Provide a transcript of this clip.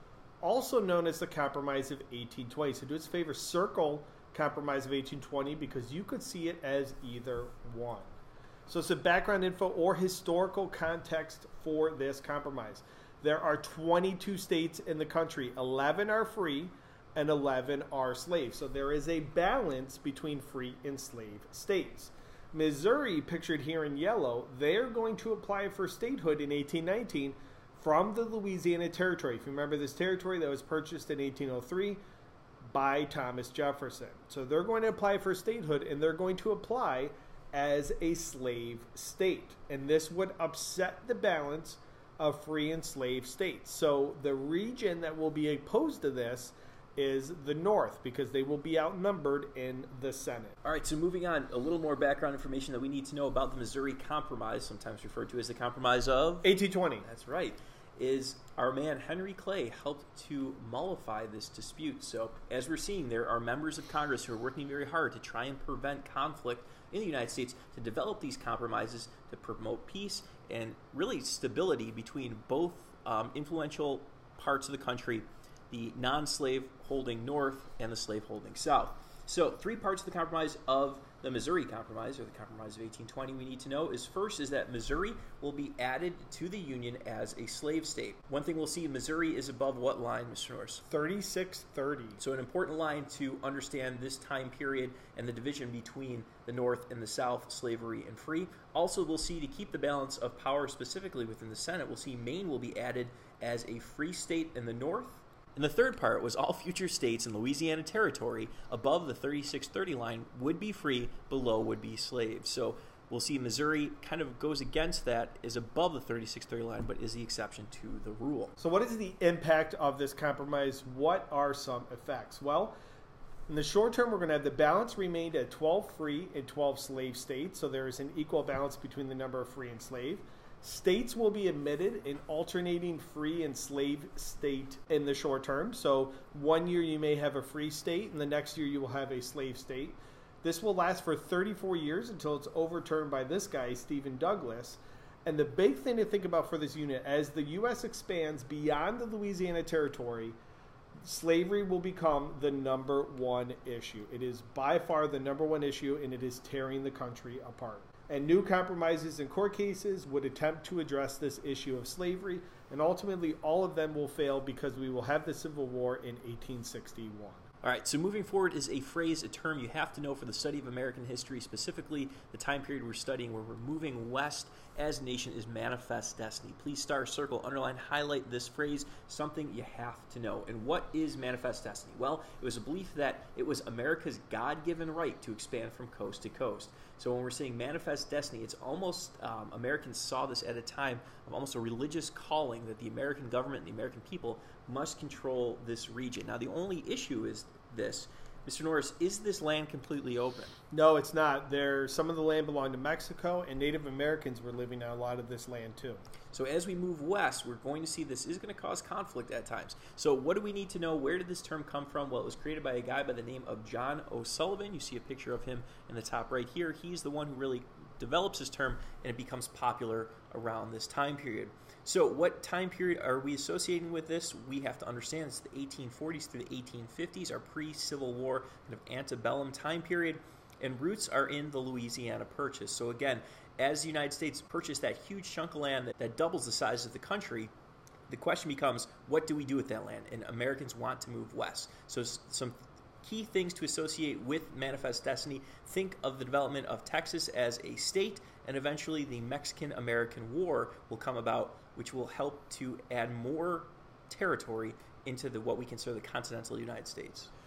also known as the Compromise of 1820. So do us a favor, circle Compromise of 1820 because you could see it as either one. So some background info or historical context for this compromise. There are 22 states in the country, 11 are free and 11 are slaves. So there is a balance between free and slave states. Missouri, pictured here in yellow, they're going to apply for statehood in 1819 from the Louisiana Territory. If you remember this territory that was purchased in 1803 by Thomas Jefferson. So they're going to apply for statehood and they're going to apply as a slave state. And this would upset the balance of free and slave states. So the region that will be opposed to this is the North because they will be outnumbered in the Senate. All right, so moving on, a little more background information that we need to know about the Missouri Compromise, sometimes referred to as the Compromise of 1820. That's right. Is our man Henry Clay helped to mollify this dispute. So, as we're seeing, there are members of Congress who are working very hard to try and prevent conflict in the United States to develop these compromises to promote peace and really stability between both um, influential parts of the country the non slave holding North and the slave holding South. So, three parts of the compromise of the Missouri Compromise, or the Compromise of 1820, we need to know is first is that Missouri will be added to the Union as a slave state. One thing we'll see Missouri is above what line, Mr. Norris? 3630. So, an important line to understand this time period and the division between the North and the South, slavery and free. Also, we'll see to keep the balance of power specifically within the Senate, we'll see Maine will be added as a free state in the North and the third part was all future states in Louisiana Territory above the 3630 line would be free, below would be slaves. So we'll see Missouri kind of goes against that, is above the 3630 line, but is the exception to the rule. So, what is the impact of this compromise? What are some effects? Well, in the short term, we're going to have the balance remained at 12 free and 12 slave states. So, there is an equal balance between the number of free and slave. States will be admitted in alternating free and slave state in the short term. So, one year you may have a free state, and the next year you will have a slave state. This will last for 34 years until it's overturned by this guy, Stephen Douglas. And the big thing to think about for this unit, as the U.S. expands beyond the Louisiana Territory, slavery will become the number one issue. It is by far the number one issue, and it is tearing the country apart and new compromises in court cases would attempt to address this issue of slavery, and ultimately all of them will fail because we will have the Civil War in 1861. All right, so moving forward is a phrase, a term you have to know for the study of American history, specifically the time period we're studying where we're moving west as nation is manifest destiny. Please star, circle, underline, highlight this phrase, something you have to know. And what is manifest destiny? Well, it was a belief that it was America's God given right to expand from coast to coast. So when we're saying manifest destiny, it's almost, um, Americans saw this at a time of almost a religious calling that the American government and the American people must control this region. Now, the only issue is this. Mr. Norris, is this land completely open? No, it's not. There, some of the land belonged to Mexico, and Native Americans were living on a lot of this land too. So as we move west, we're going to see this is going to cause conflict at times. So what do we need to know? Where did this term come from? Well, it was created by a guy by the name of John O'Sullivan. You see a picture of him in the top right here. He's the one who really develops this term, and it becomes popular around this time period. So, what time period are we associating with this? We have to understand it's the 1840s through the 1850s, our pre Civil War kind of antebellum time period, and roots are in the Louisiana Purchase. So, again, as the United States purchased that huge chunk of land that, that doubles the size of the country, the question becomes what do we do with that land? And Americans want to move west. So, some key things to associate with Manifest Destiny think of the development of Texas as a state, and eventually the Mexican American War will come about which will help to add more territory into the what we consider the continental United States.